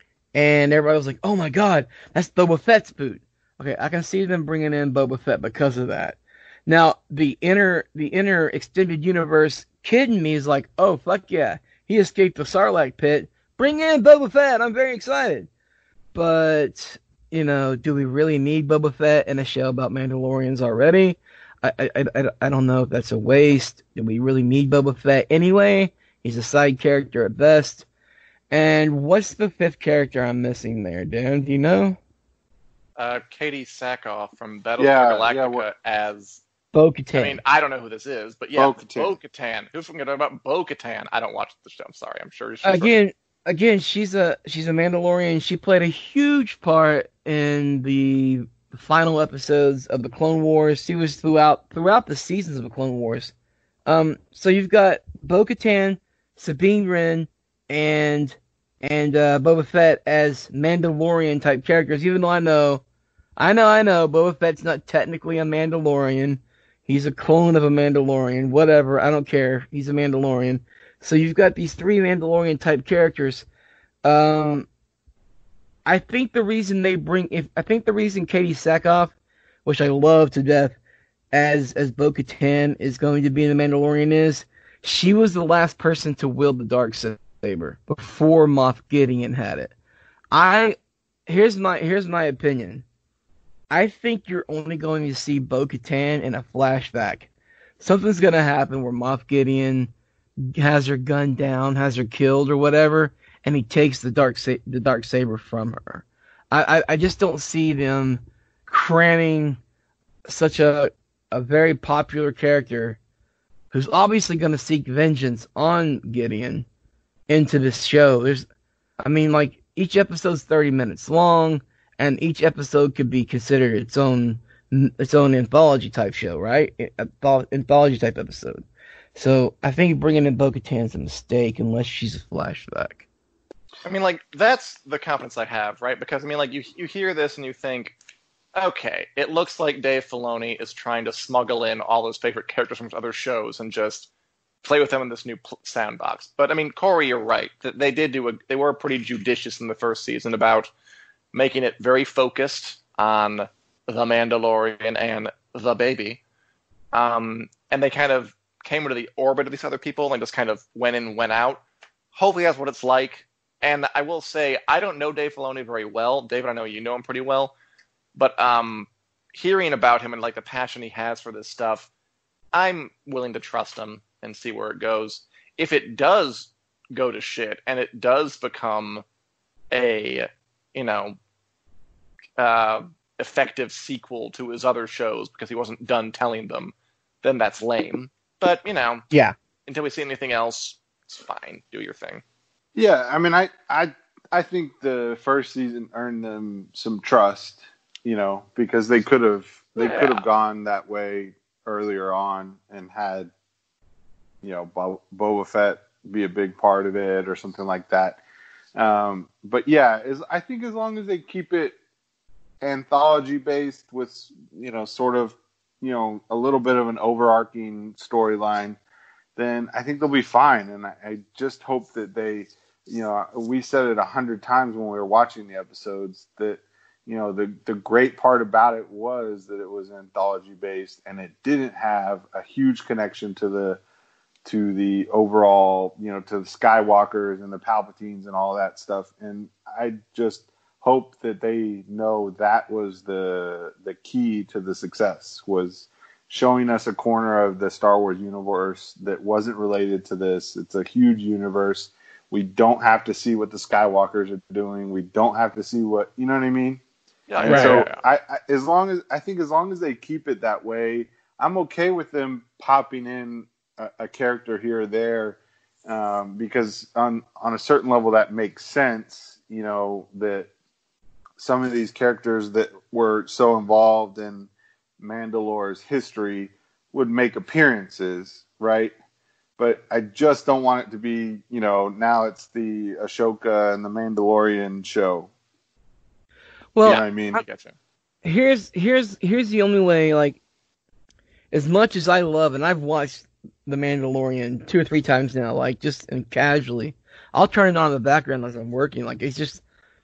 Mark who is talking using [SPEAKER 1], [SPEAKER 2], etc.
[SPEAKER 1] and everybody was like, "Oh my God, that's Boba Fett's boot." Okay, I can see them bringing in Boba Fett because of that. Now, the inner the inner extended universe kid in me is like, "Oh fuck yeah, he escaped the Sarlacc pit. Bring in Boba Fett. I'm very excited." But you know, do we really need Boba Fett in a show about Mandalorians already? I I, I, I don't know if that's a waste. Do we really need Boba Fett anyway? He's a side character at best. And what's the fifth character I'm missing there, Dan? Do you know?
[SPEAKER 2] Uh, Katee Sackhoff from Battlestar
[SPEAKER 3] Yeah,
[SPEAKER 2] Galactica
[SPEAKER 3] yeah, what-
[SPEAKER 2] as.
[SPEAKER 1] Bo-Katan.
[SPEAKER 2] I mean, I don't know who this is, but yeah,
[SPEAKER 3] Bo-Katan.
[SPEAKER 2] Bo Katan. Who's going to talk about Bo Katan? I don't watch the show. I'm sorry. I'm sure she's
[SPEAKER 1] again, again, she's a she's a Mandalorian. She played a huge part in the final episodes of the Clone Wars. She was throughout throughout the seasons of the Clone Wars. Um, so you've got Bo-Katan, Sabine Wren, and and uh, Boba Fett as Mandalorian type characters. Even though I know, I know, I know, Boba Fett's not technically a Mandalorian. He's a clone of a Mandalorian. Whatever, I don't care. He's a Mandalorian. So you've got these three Mandalorian type characters. Um, I think the reason they bring, if I think the reason Katee Sackhoff, which I love to death, as as Bo-Katan is going to be in the Mandalorian is, she was the last person to wield the dark saber before Moff Gideon had it. I here's my here's my opinion. I think you're only going to see Bo Katan in a flashback. Something's going to happen where Moff Gideon has her gunned down, has her killed or whatever, and he takes the dark sa- the dark saber from her. I, I, I just don't see them cramming such a a very popular character who's obviously going to seek vengeance on Gideon into this show. There's, I mean, like each episode's 30 minutes long, and each episode could be considered its own its own anthology type show, right? Anthology type episode. So I think bringing in Bo-Katan's a mistake unless she's a flashback.
[SPEAKER 2] I mean, like that's the confidence I have, right? Because I mean, like you you hear this and you think, okay, it looks like Dave Filoni is trying to smuggle in all his favorite characters from other shows and just play with them in this new sandbox. But I mean, Corey, you're right. That they did do a, they were pretty judicious in the first season about making it very focused on the Mandalorian and the baby. Um, and they kind of came into the orbit of these other people and just kind of went in, went out. Hopefully, that's what it's like. And I will say, I don't know Dave Filoni very well. David, I know you know him pretty well. But um, hearing about him and like the passion he has for this stuff, I'm willing to trust him and see where it goes. If it does go to shit and it does become a, you know, uh, effective sequel to his other shows because he wasn't done telling them, then that's lame. But you know,
[SPEAKER 1] yeah.
[SPEAKER 2] Until we see anything else, it's fine. Do your thing.
[SPEAKER 3] Yeah, I mean, I I I think the first season earned them some trust, you know, because they could have they yeah. could have gone that way earlier on and had, you know, Bo- Boba Fett be a big part of it or something like that. Um, but yeah, is I think as long as they keep it anthology based with you know sort of you know a little bit of an overarching storyline, then I think they'll be fine. And I, I just hope that they, you know, we said it a hundred times when we were watching the episodes that you know the the great part about it was that it was anthology based and it didn't have a huge connection to the to the overall you know to the skywalkers and the palpatines and all that stuff and i just hope that they know that was the the key to the success was showing us a corner of the Star Wars universe that wasn't related to this. It's a huge universe. We don't have to see what the Skywalkers are doing. We don't have to see what you know what I mean.
[SPEAKER 2] Yeah, right,
[SPEAKER 3] so
[SPEAKER 2] yeah, yeah.
[SPEAKER 3] I, I, as long as I think as long as they keep it that way, I'm okay with them popping in a, a character here or there um, because on on a certain level that makes sense. You know that some of these characters that were so involved in Mandalore's history would make appearances, right? But I just don't want it to be, you know, now it's the Ahsoka and the Mandalorian show.
[SPEAKER 1] Well,
[SPEAKER 3] you know I mean, I
[SPEAKER 1] here's here's here's the only way. Like, as much as I love, and I've watched the Mandalorian two or three times now, like just and casually, I'll turn it on in the background as I'm working. Like it's just